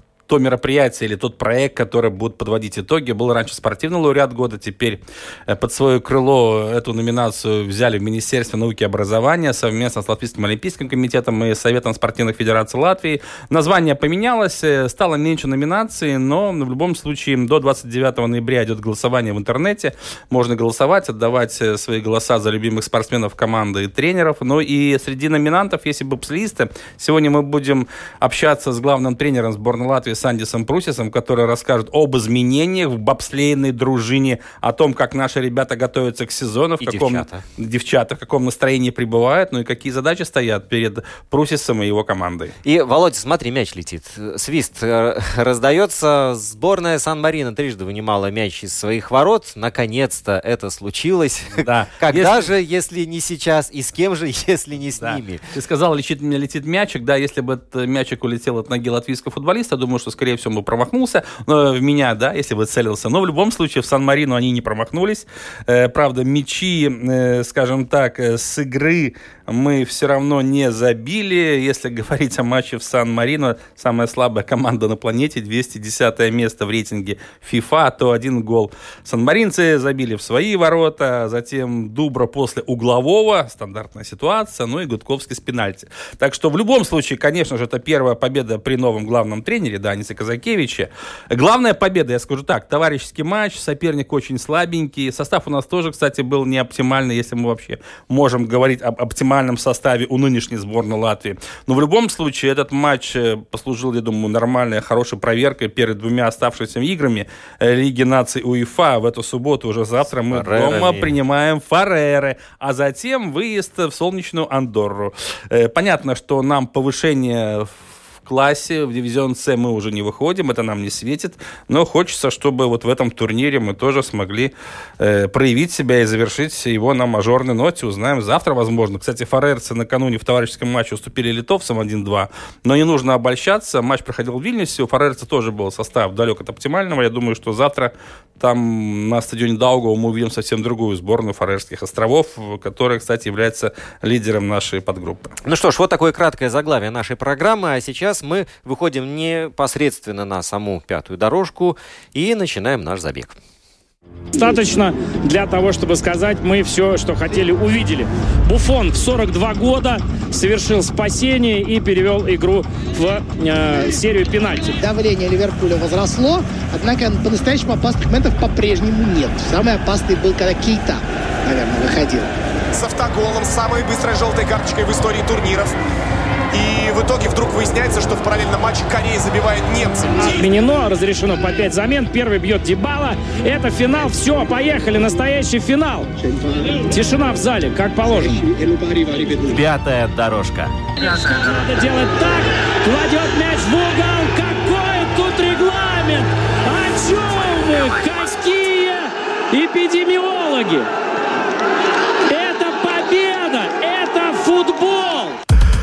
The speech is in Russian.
то мероприятие или тот проект, который будет подводить итоги. Был раньше спортивный лауреат года, теперь э, под свое крыло эту номинацию взяли в Министерстве науки и образования совместно с Латвийским олимпийским комитетом и Советом спортивных федераций Латвии. Название поменялось, э, стало меньше номинаций, но в любом случае до 29 ноября идет голосование в интернете. Можно голосовать, отдавать э, свои голоса за любимых спортсменов, команды и тренеров. Ну и среди номинантов, если бобслеисты, сегодня мы будем общаться с главным тренером сборной Латвии Сандисом Прусисом, который расскажет об изменениях в бобслейной дружине, о том, как наши ребята готовятся к сезону, в И каком девчата. девчата в каком настроении пребывают, ну и какие задачи стоят перед Прусисом и его командой. И, Володя, смотри, мяч летит. Свист э, раздается. Сборная Сан-Марино трижды вынимала мяч из своих ворот. Наконец-то это случилось. Да. Когда Если- же, если не сейчас, и с кем же, если не с Да. ними? Ты сказал, летит, летит мячик. Да, если бы этот мячик улетел от ноги латвийского футболиста, думаю, что, скорее всего, бы промахнулся но, в меня, да, если бы целился. Но в любом случае в Сан-Марино они не промахнулись. Э, правда, мячи, э, скажем так, э, с игры мы все равно не забили. Если говорить о матче в Сан-Марино, самая слабая команда на планете, 210 место в рейтинге FIFA, то один гол. Сан-Маринцы забили в свои ворота, затем Дубра после углового, стандартная ситуация, ну и Гудковский с пенальти. Так что в любом случае, конечно же, это первая победа при новом главном тренере, да, Анисе Казакевиче. Главная победа, я скажу так, товарищеский матч, соперник очень слабенький, состав у нас тоже, кстати, был не оптимальный, если мы вообще можем говорить об оптимальном оптимальном составе у нынешней сборной Латвии. Но в любом случае этот матч э, послужил, я думаю, нормальной, хорошей проверкой перед двумя оставшимися играми э, Лиги наций УЕФА. В эту субботу уже завтра мы дома принимаем Фареры, а затем выезд в солнечную Андорру. Э, Понятно, что нам повышение в классе, в дивизион С мы уже не выходим, это нам не светит, но хочется, чтобы вот в этом турнире мы тоже смогли э, проявить себя и завершить его на мажорной ноте. Узнаем завтра, возможно. Кстати, фарерцы накануне в товарищеском матче уступили литовцам 1-2, но не нужно обольщаться. Матч проходил в Вильнюсе, у фарерцев тоже был состав далек от оптимального. Я думаю, что завтра там на стадионе Даугава мы увидим совсем другую сборную Фарерских островов, которая, кстати, является лидером нашей подгруппы. Ну что ж, вот такое краткое заглавие нашей программы. А сейчас мы выходим непосредственно на саму пятую дорожку и начинаем наш забег. Достаточно для того, чтобы сказать, мы все, что хотели, увидели. Буфон в 42 года совершил спасение и перевел игру в э, серию пенальти. Давление Ливерпуля возросло, однако по-настоящему опасных моментов по-прежнему нет. Самый опасный был, когда Кейта, наверное, выходил. с автоголом, самой быстрой желтой карточкой в истории турниров. И в итоге вдруг выясняется, что в параллельном матче Корея забивает немцы. Отменено, разрешено по 5 замен. Первый бьет Дебала. Это финал. Все, поехали. Настоящий финал. Тишина в зале, как положено. Пятая дорожка. Надо делать так. Кладет мяч в угол. Какой тут регламент? О чем вы? Какие эпидемиологи?